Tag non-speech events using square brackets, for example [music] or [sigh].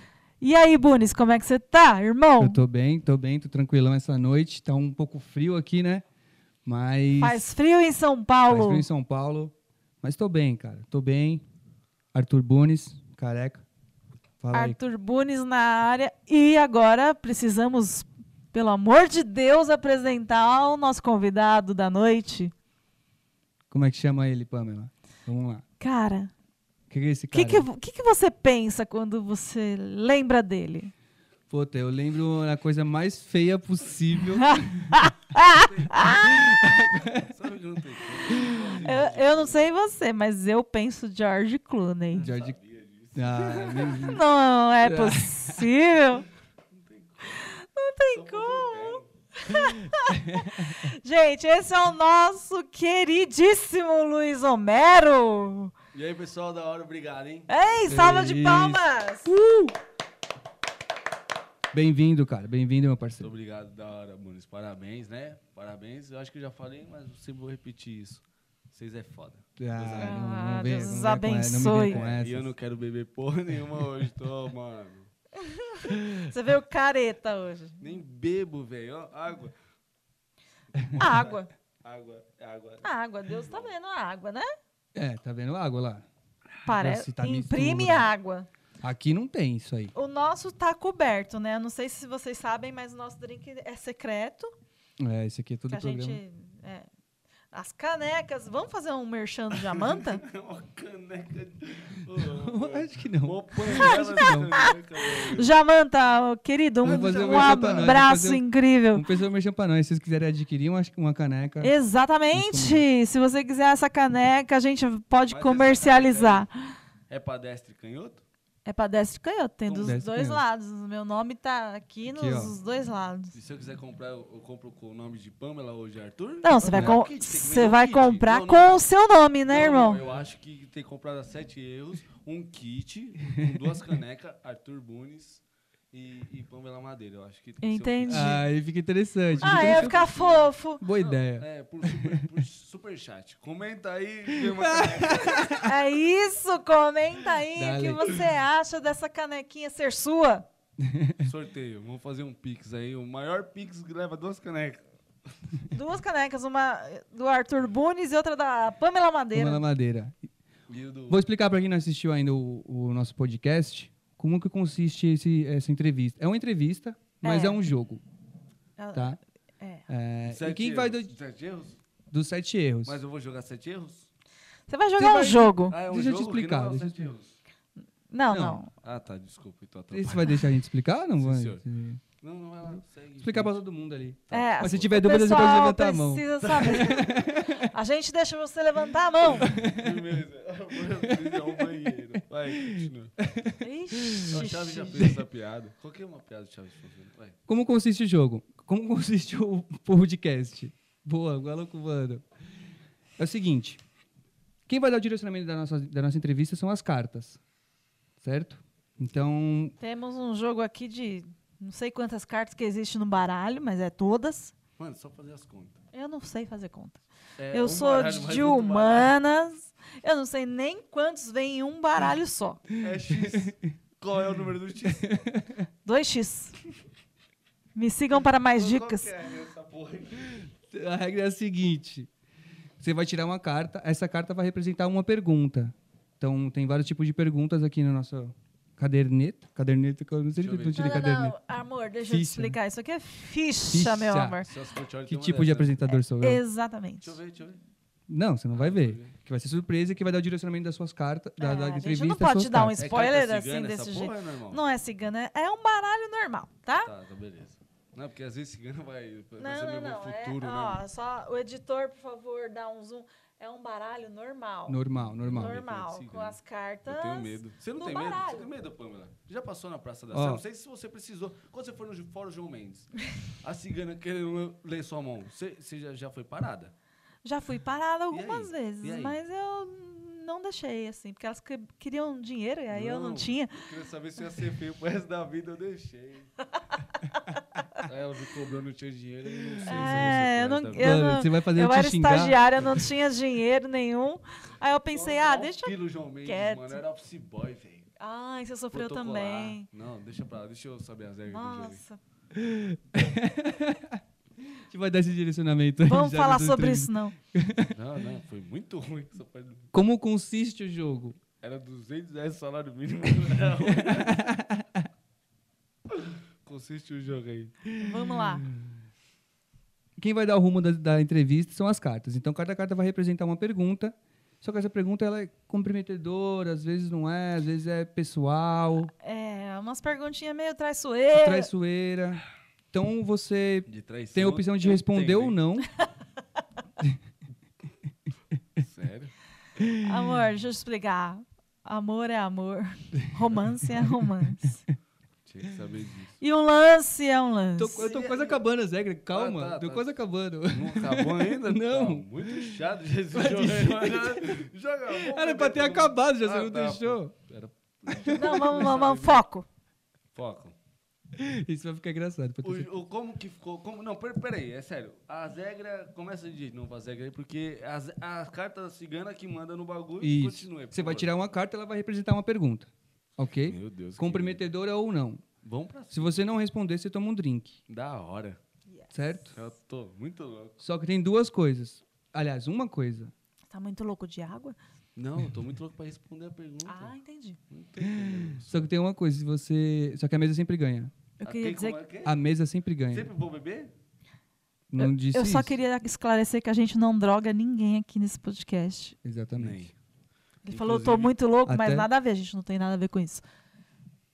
E aí, Bunis, como é que você tá, irmão? Eu tô bem, tô bem, tô tranquilão essa noite. Tá um pouco frio aqui, né? Mas. Faz frio em São Faz Paulo. frio em São Paulo. Mas tô bem, cara. Tô bem. Arthur Bunes, careca. Fala aí. Arthur Bunis na área. E agora precisamos, pelo amor de Deus, apresentar o nosso convidado da noite. Como é que chama ele, Pamela? Vamos lá. Cara, O que, que é esse o que, cara? que, vo- que que você pensa quando você lembra dele? Puta, eu lembro a coisa mais feia [laughs] possível. Eu, eu não sei você, mas eu penso George Clooney. George... Ah, nem- Não [laughs] é possível. Não tem como. [laughs] Gente, esse é o nosso queridíssimo Luiz Homero. E aí, pessoal, da hora, obrigado, hein? Ei, salva de Feliz. palmas. Bem-vindo, cara. Bem-vindo, meu Muito parceiro. obrigado, da hora, Muniz. Parabéns, né? Parabéns. Eu acho que eu já falei, mas eu sempre vou repetir isso. Vocês é foda. Ah, Ah, vem- Deus vem com essa- Não abençoe. me vem com É, e eu essas. não quero beber porra nenhuma hoje, tô, mano. Você veio careta hoje. Nem bebo, velho. Ó, Água. Água. Água, água. [laughs] Água, Deus tá vendo a água, né? É, tá vendo água lá? Parece. Nossa, tá imprime mistura. água. Aqui não tem isso aí. O nosso tá coberto, né? Eu não sei se vocês sabem, mas o nosso drink é secreto. É, esse aqui é todo que a programa. gente. é, as canecas. Vamos fazer um merchan do Jamanta? [laughs] Uma caneca. [laughs] Eu Ô, Acho que não. Mó panela não. de caneca, velho. Jamanta, ô, querido, um, Vamos fazer um um merchan pra nós, vamos abraço fazer um- incrível. Um pessoal mexendo pra nós. Se vocês quiserem adquirir uma, uma caneca. Exatamente! Se você quiser essa caneca, a gente pode Mas essa comercializar. É padestre canhoto? É padestre canhoto, tem dos Padestre dois canhoto. lados. O meu nome tá aqui, Aqui, ó. nos dois lados. E se eu quiser comprar, eu eu compro com o nome de Pamela ou de Arthur? Não, você vai, É com- o kit, tem que você vender o vai kit. comprar Não, não, com o seu nome, né, Não, não, irmão? Eu acho que ter comprado a sete erros, um kit, com duas canecas, [laughs] Arthur Bunes e, e Pamela Madeira. Eu acho que tem que ser um Entendi. Ah, aí fica interessante. Ah, Fica ia interessante. ficar fofo. Boa kit. ideia. É, por super, por super chat. Comenta aí. e [laughs] uma caneca. [laughs] É isso, comenta aí o Dale. que você acha dessa canequinha ser sua. Sorteio. Vamos fazer um pix aí. O maior pix que leva duas canecas. Duas canecas, uma do Arthur Bunes e outra da Pamela Madeira. Uma na madeira. E o do... Vou explicar para quem não assistiu ainda o, o nosso podcast como que consiste esse- essa entrevista. É uma entrevista, mas É. é, um jogo, Ela- tá? é. É, Sete e quem vai erros. um. do- Sete erros? dos sete erros? Mas eu vou jogar sete erros? Você vai jogar Você um vai- jogo. Ah, é um Deixa eu te jogo que não explicar, é os deixa eu sete te- erros. Não, não. Não. Ah, tá. Desculpa. Então, atrapalhei. Você vai deixar a gente explicar? Não Sim, vai? senhor. Sim. Não, não, vai lá. Segue. Tá. Explicar para todo mundo ali. É, Mas as- se o tiver dúvida, você pode pessoal levantar a mão. precisa saber. a gente deixa você levantar a [laughs] mão. tipo- Firmeza. [laughs] Eu preciso ir ao banheiro. Vai, continua. Não, Ixi. o Chaves já fez essa piada. Qualquer uma piada do Chaves fazendo. Vai. Como consiste o jogo? Como [laughs] consiste o podcast? Boa, agora louco, mano. É o seguinte. Quem vai dar o direcionamento da nossa, da nossa entrevista são as cartas. Certo? Então, Temos um jogo aqui de não sei quantas cartas que existe no baralho, mas é todas. Mano, só fazer as contas. Eu não sei fazer conta. É, eu um sou baralho, mais de outro baralho. humanas. Eu não sei nem quantos vem em um baralho só. É X. Qual é o número do X? [laughs] 2x. Me sigam para mais Qual que dicas. é essa porra aí? a regra é a seguinte. Você vai tirar uma carta, essa carta vai representar uma pergunta. Então, tem vários tipos de perguntas aqui na nossa caderneta. Caderneta, que eu não sei Deixa eu porque ver. eu tirei caderneta. amor, deixa eu te Ficha. né? explicar. Isso aqui é ficha, Ficha. meu amor. Celso Portiolli Que tem uma tipo de dessa, né? apresentador sou É. eu? Exatamente. Deixa eu ver, deixa eu ver. Não, você não vai Deixa eu ver. Que vai ser surpresa e que vai dar o direcionamento das suas cartas, da, É, da a entrevista. gente não às pode suas dar um cartas. É spoiler carta assim cigana essa desse jeito. Porra, meu irmão? Não é cigana, é um baralho normal, tá? Tá, tá, beleza. Não, porque às vezes cigano vai, vai ser Não, não, meio não. é- futuro, né? ó, só o editor, por favor, dá um zoom. É um baralho normal. Normal, normal. Normal. Normal, Sim, com né? as cartas. Eu tenho medo. Você não do tem medo? Você baralho. tem medo, Pamela? Já passou na Praça da Ó. Sé? Não sei se você precisou. Quando você foi no Ju- Fórum João Mendes, a cigana querendo ler sua mão, você, você já, já foi parada? Já fui parada aí? algumas E vezes, aí? mas eu não deixei, assim, porque elas que- queriam dinheiro e aí eu não Não. tinha. [laughs] Eu queria saber se eu ia ser feio pro resto da vida, eu deixei. É, eu me cobrando tinha dinheiro e não sei se É, eu você não- presta. eu- Mano, você vai fazer eu, Eu te era xingar. estagiária, não tinha dinheiro nenhum. Aí eu pensei, Nossa, ah, ó o deixa. Quilo João Mendes, quieto. mano, era office boy, velho. Ai, você sofreu Protocolar. também. Não, deixa pra lá, deixa eu saber as regras do jogo. Nossa, A gente vai dar esse [laughs] direcionamento. aí vamos já falar nessa sobre entrevista. isso não. Não, não, foi muito ruim. [laughs] Só pra- Como consiste o jogo? Era 210 reais salário mínimo. [laughs] Consiste o jogo aí. Vamos lá. Hum. Quem vai dar o rumo da, da entrevista são as cartas. Então, cada carta vai representar uma pergunta. Só que essa pergunta ela é comprometedora, às vezes não é, às vezes é pessoal, É, umas perguntinhas meio traiçoeiras. traiçoeira. Então, você De traição. tem a opção de responder ou [laughs] não. Sério? Amor, deixa eu te explicar. Amor é [laughs] amor. Romance é romance. Tinha que saber disso. E um lance é um lance. Tô- eu tô quase acabando as regras, calma, Ah, tá, tô tá. quase acabando. Não acabou ainda? Não. Tá muito chato Jesus jogo. Joga vamos [laughs] Era pra ter comer todo mundo. acabado, já Ah, você não tá, deixou. pô. Era... Não, vamos, vamos, né? vamos, foco. Foco. Isso vai ficar engraçado. pra ter certeza. O, o- como que ficou? Como, não, per- peraí, é sério. As regras. Começa de novo as regras aí, porque as, as cartas cigana que manda no bagulho Isso. continua. por Você vai favor. tirar uma carta, ela vai representar uma pergunta. Ok? Meu Deus. que- Comprometedora ou não. Vamos pra Se você não responder, você toma um drink, Da hora. certo? Eu tô muito louco. Só que tem duas coisas. Aliás, uma coisa. Tá muito louco de água? Não, eu tô muito louco pra responder a pergunta. Ah, entendi. Não tô entendendo. Só que tem uma coisa, se você. Só que a mesa sempre ganha. Eu Ah, queria quem dizer como é que é? A mesa sempre ganha. Sempre vou beber? Não disse Eu só isso. queria esclarecer que a gente não droga ninguém aqui nesse podcast. Exatamente. Ele falou, eu tô Inclusive, muito louco, mas até- nada a ver, a gente não tem nada a ver com isso.